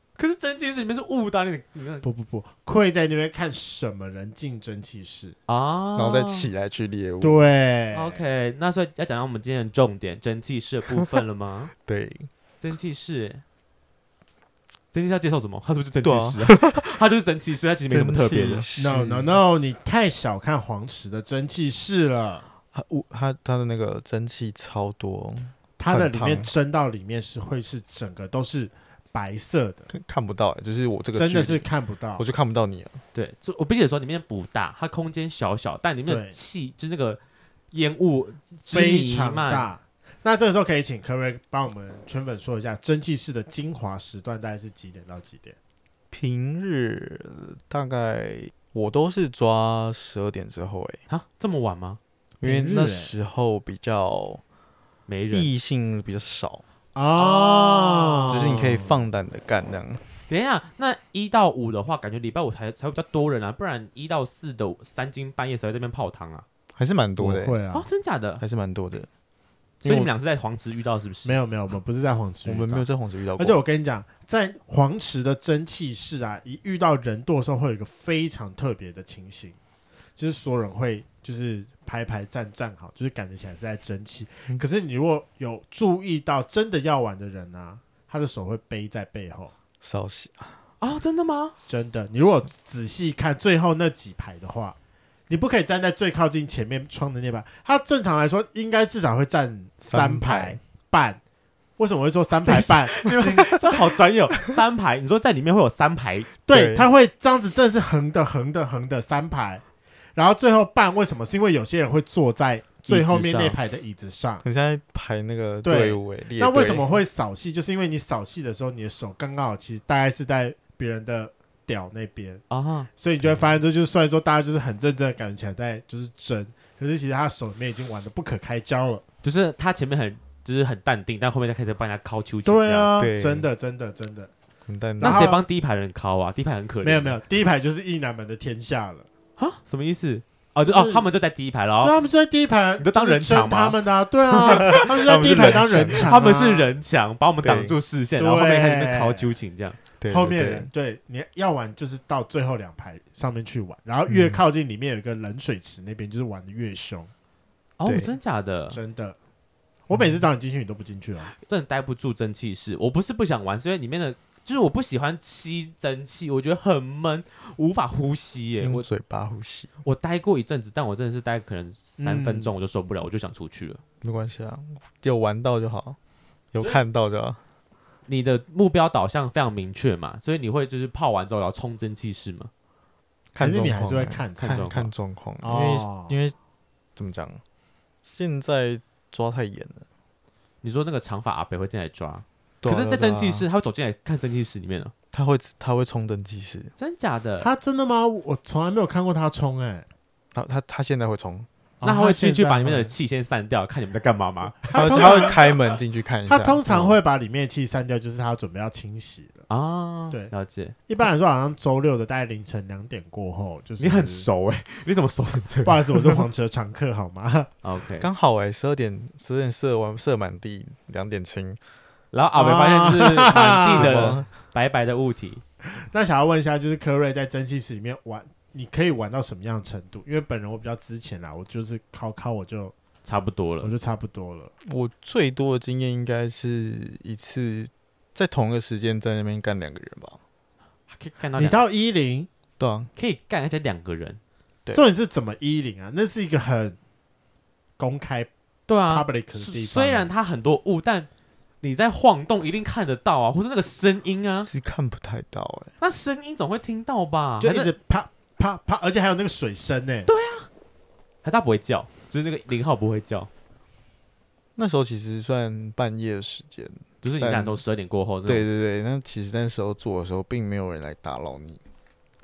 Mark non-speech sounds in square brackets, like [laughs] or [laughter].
可是蒸汽室里面是雾的啊，你你看不不不，会在那边看什么人进蒸汽室？啊，然后再起来去猎物。对 OK，那所以要讲到我们今天的重点蒸汽室的部分了吗？对，蒸汽室，蒸汽室要介绍什么？它是不是就对蒸啊汽室、啊？ [laughs] 它就是蒸汽室，它其实没什么特别的蒸。汽 No 室 no no！你太小看黄池的蒸汽室了，它雾它它的那个蒸汽超多，它的很里烫面蒸到里面是会是整个都是白色的，看看不到、欸，就是我这个真的距离是看不到我。就看不到你了。对，就我必须得说，里面不大，它空间小小，但里面的对气就是那个烟雾之非弥常漫。大。那这个时候可以请科瑞帮我们圈粉说一下蒸汽室的精华时段大概是几点到几点？平日呃大概我都是抓十二点之后、欸，啊，这么晚吗？因为平日欸那时候比较没人。异性比较少，哦，就是你可以放胆的干这样。等一下，那一到五的话，感觉礼拜五才才会比较多人啊，不然一到四的三更半夜谁会在那边泡汤啊？还是蛮多的、不欸，会哦啊，，真假的？还是蛮多的。所以你因为们俩是在黄池遇到是不是？没有没有，我们不是在黄池，我们没有。在红石遇到过，而且我跟你讲，在黄池的蒸汽室啊，一遇到人多的时候，会有一个非常特别的情形，就是所有人会就是排排站站好，就是感觉起来是在蒸汽。嗯可是你如果有注意到真的要玩的人啊，他的手会背在背后。稍息，哦，真的吗？ [laughs] 真的，你如果仔细看最后那几排的话，你不可以站在最靠近前面窗的那排。它正常来说应该至少会站三三排排半。为什么我会说三排半？这好专有，三排。你说在里面会有三排，对，对它会这样子，正是横的、横的、横的三排，然后最后半为什么？是因为有些人会坐在最后面那排的椅子上。很像在排那个对队伍、欸，猎那为队什么会扫戏？就是因为你扫戏的时候，你的手刚刚好，其实大概是在别人的屌那边。啊，所以你就会发现，这就是虽然说大家就是很认真的感觉起来在就是争，可是其实他手里面已经玩的不可开交了。就是他前面很就是很淡定，但后面再开始帮人家敲秋千。对，啊，对真的真的真的，很淡那然后谁帮第一排人敲啊？第一排很可怜。没有没有，第一排就是意南门的天下了。啊，什么意思？哦，就就哦，是他们就在第一排了对，啊哦，他们就在第一排，你都当人场吗他们的啊，对啊，他们就在第一排当人场啊，他们是人墙，把我们挡住视线，对然后后面开始在那边敲秋千这样。对后面人，对，你要玩就是到最后两排上面去玩，然后越嗯靠近里面有一个冷水池，那边就是玩的越凶，哦，对真假的，真的。我每次找你进去，你都不进去哦。真的待不住蒸汽室。我不是不想玩，是因为里面的。就是我不喜欢吸蒸汽，我觉得很闷，无法呼吸对耶。对嗯用我嘴巴呼吸，我待过一阵子，但我真的是待可能三分嗯钟我就受不了，我就想出去了。没关系啊，有玩到就好，有看到就好。你的目标导向非常明确嘛，所以你会就是泡完之后然后冲蒸汽室嘛？可看是状你况还是会啊看看状看况看状况，因为哦，因为怎么讲，现在抓太严了。你说那个长发阿北会进来抓，对啊可是，在对啊蒸汽室，他会走进来看蒸汽室里面哦了，他会他会冲蒸汽室，真假的？他真的吗？我从来没有看过他冲哎、他他他现在会冲，那他会进去哦把里面的，气先散掉，看你们在干嘛吗？他他会通他常会开门进去看一他下。嗯通常会把里面的气删掉，就是他准备要清洗了。啊，对了解。一般来说，好像周六的大概凌晨两点过后，就是你很。熟哎、你怎么熟成这不样好意思，我是黄车常客，好吗？ ？OK。刚好哎、欸，十二点十二点射完射满地，两点清，然后阿北发现就是满地啊什的么白白的物体，那想要问一下，就是科瑞在蒸汽室里面玩，你可以玩到什么样的程度？因为本人我比较之前啦，啊我就是靠靠我就差不多了我。就差不多了。我最多的经验应该是一次在同一个时间在那边干两个人吧。可以干到你两，到一零，对啊，可以干而且两个人。对重点是怎么一零啊？那是一个很公开对啊， public 的地方。虽然它很多雾，但你在晃动一定看得到啊，或是那个声音啊，是看不太到哎、那声音总会听到吧？就还一是直啪啪啪，而且还有那个水声欸呢。对，还是他不会叫，就是那个零号不会叫，那时候其实算半夜的时间，就是你但想从十二点过后那种，对对对，那其实那时候做的时候，并没有人来打扰你，